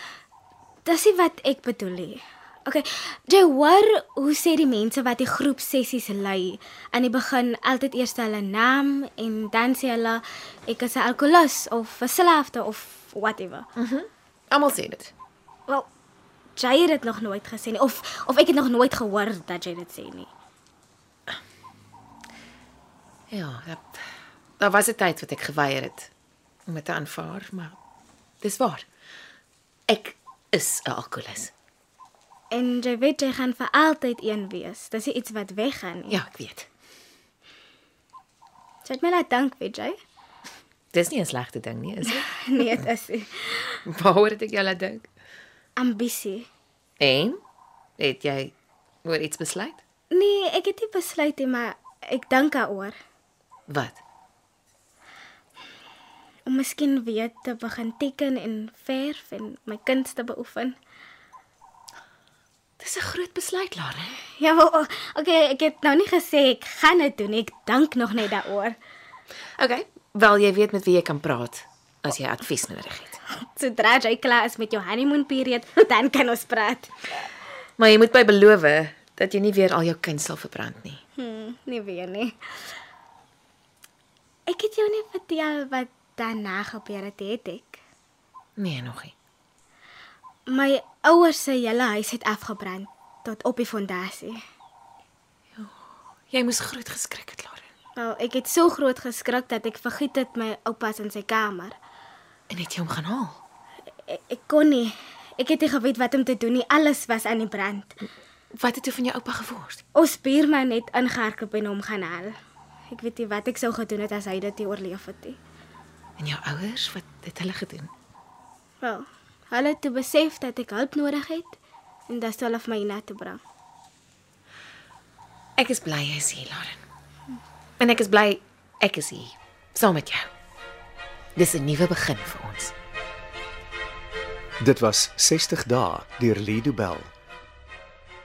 Dis nie wat ek bedoel nie. OK, jy hoor hoe sê die mense wat die groep sessies lei, aan die begin altyd eers hulle naam en dan sê hulle ek is 'n alkolikus of verslaafde of whatever. Almal sê dit. Wel, jy het dit nog nooit gesê nie of of ek het nog nooit gehoor dat jy dit sê nie. Ja, dat, daar was 'n tyd wat ek geweier het om dit te aanvaar, maar dis waar. Ek is 'n alkolikus. En jy weet jy gaan vir altyd een wees. Dis nie iets wat weggaan nie. Ja, ek weet. Jy het my laat dink, weet jy? Dis nie 'n slegte ding nie, is dit? Nee, dit is nie. Waaroor het ek jou laat dink? ambisie. En het jy oor iets besluit? Nee, ek het nie besluit nie, maar ek dink daaroor. Wat? om miskien weer te begin teken en verf en my kuns te beoefen. Dis 'n groot besluit, Lara. Ja, wel, okay, ek het nou nie gesê ek gaan dit doen nie. Ek dink nog net daaroor. Okay, wel jy weet met wie jy kan praat as jy advies nodig het. Sodra jy klaar is met jou honeymoon period, dan kan ons praat. Maar jy moet by beloof dat jy nie weer al jou kind sal verbrand nie. Hm, nie weer nie. Ek het jou nie vertel wat daarna gebeur het, het ek. Nee, nog nie. My ouers se hele huis het afgebrand tot op die fondasie. Jy moes groot geskrik het, Lara. Wel, ek het so groot geskrik dat ek vergeet het my oupa is in sy kamer. En het jy hom gaan haal? Ek, ek kon nie. Eh, Ek het nie geweet wat om te doen nie. Alles was aan die brand. Wat het toe van jou oupa geword? Ons buurman het ingehardloop en hom gaan haal. Ek weet nie wat ek sou gedoen het as hy dit nie oorleef het nie. En jou ouers, wat het hulle gedoen? Wel, hulle het toe besef dat ek hulp nodig het en dat hulle vir my hiernatoe bring. Ek is bly jy is hier, Lauren. En ek is bly ek is hier saam met jou. Dis 'n nuwe begin vir ons. Dit was 60 dae deur Lido Bell.